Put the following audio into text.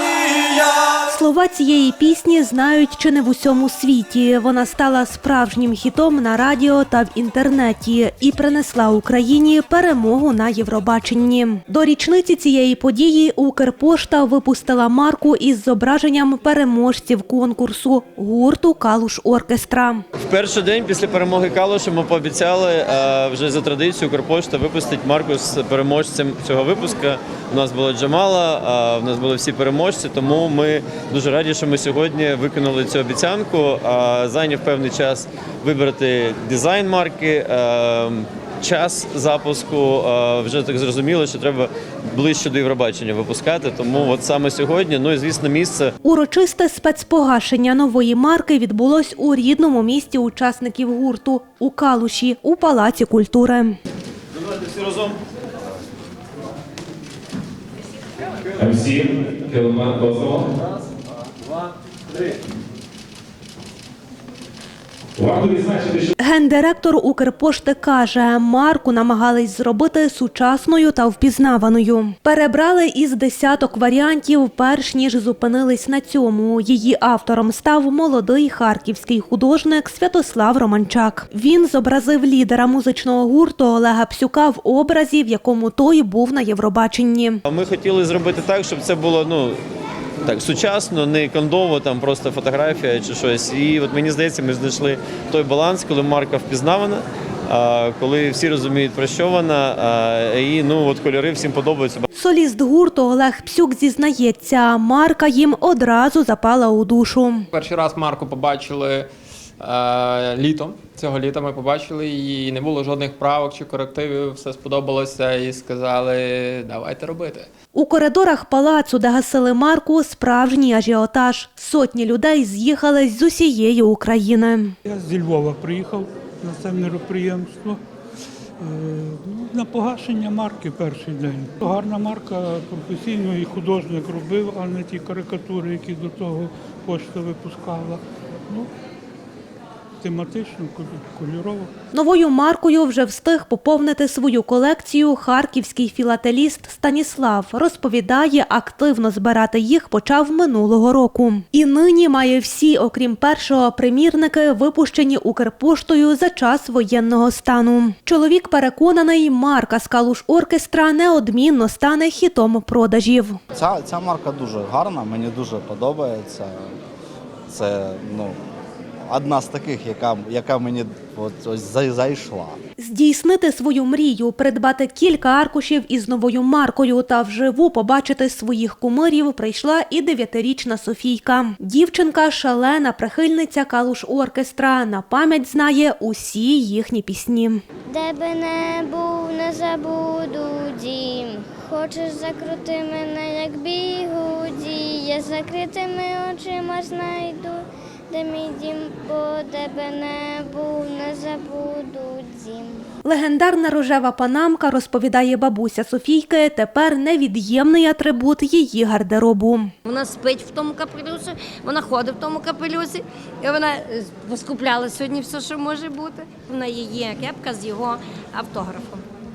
Слова цієї пісні знають чи не в усьому світі. Вона стала справжнім хітом на радіо та в інтернеті і принесла Україні перемогу на Євробаченні. До річниці цієї події Укрпошта випустила марку із зображенням переможців конкурсу гурту Калуш Оркестра. В перший день після перемоги Калуша ми пообіцяли е, вже за традицією Укрпошта випустить марку з переможцем цього випуску. У нас було Джамала, в нас були всі переможці, тому ми дуже раді, що ми сьогодні виконали цю обіцянку. Зайняв певний час вибрати дизайн марки. е, Час запуску е, вже так зрозуміло, що треба ближче до Євробачення випускати. Тому от саме сьогодні, ну і звісно, місце Урочисте спецпогашення нової марки відбулось у рідному місті учасників гурту у Калуші у Палаці культури. Давайте всі разом. МС, Гендиректор Укрпошти каже, марку намагались зробити сучасною та впізнаваною. Перебрали із десяток варіантів, перш ніж зупинились на цьому. Її автором став молодий харківський художник Святослав Романчак. Він зобразив лідера музичного гурту Олега Псюка в образі, в якому той був на Євробаченні. Ми хотіли зробити так, щоб це було ну так сучасно, не кондово, там просто фотографія чи щось. І от мені здається, ми знайшли той баланс, коли марка впізнавана. Коли всі розуміють про що вона, і ну от кольори всім подобаються. Соліст гурту Олег Псюк зізнається, марка їм одразу запала у душу. Перший раз Марку побачили літом. Цього літа ми побачили її, і не було жодних правок чи корективів. Все сподобалося і сказали, давайте робити. У коридорах палацу, де гасили марку, справжній ажіотаж. Сотні людей з'їхались з усієї України. Я зі Львова приїхав на це мероприємство. Е, На погашення марки перший день. Гарна марка професійно і художник робив, а не ті карикатури, які до того пошта випускала. Ну, тематично, коль- кольорово. Новою маркою вже встиг поповнити свою колекцію харківський філателіст Станіслав. Розповідає, активно збирати їх почав минулого року. І нині має всі, окрім першого, примірники, випущені Укрпоштою за час воєнного стану. Чоловік переконаний, марка з Калуш Оркестра неодмінно стане хітом продажів. Ця, ця марка дуже гарна, мені дуже подобається. Це ну, одна з таких, яка, яка мені от, ось зайшла. Здійснити свою мрію, придбати кілька аркушів із новою маркою та вживу побачити своїх кумирів прийшла і дев'ятирічна Софійка. Дівчинка шалена прихильниця калуш оркестра. На пам'ять знає усі їхні пісні. Де би не був, не забуду дім. Хочеш закрути мене, як бігуді. Я закритими очима знайду, де мій дім, бо де би не був, не забуду дім. Легендарна рожева панамка, розповідає бабуся Софійки, тепер невід'ємний атрибут її гардеробу. Вона спить в тому капелюсі, вона ходить в тому капелюсі, і вона поскупляла сьогодні все, що може бути. В неї є кепка з його автографом.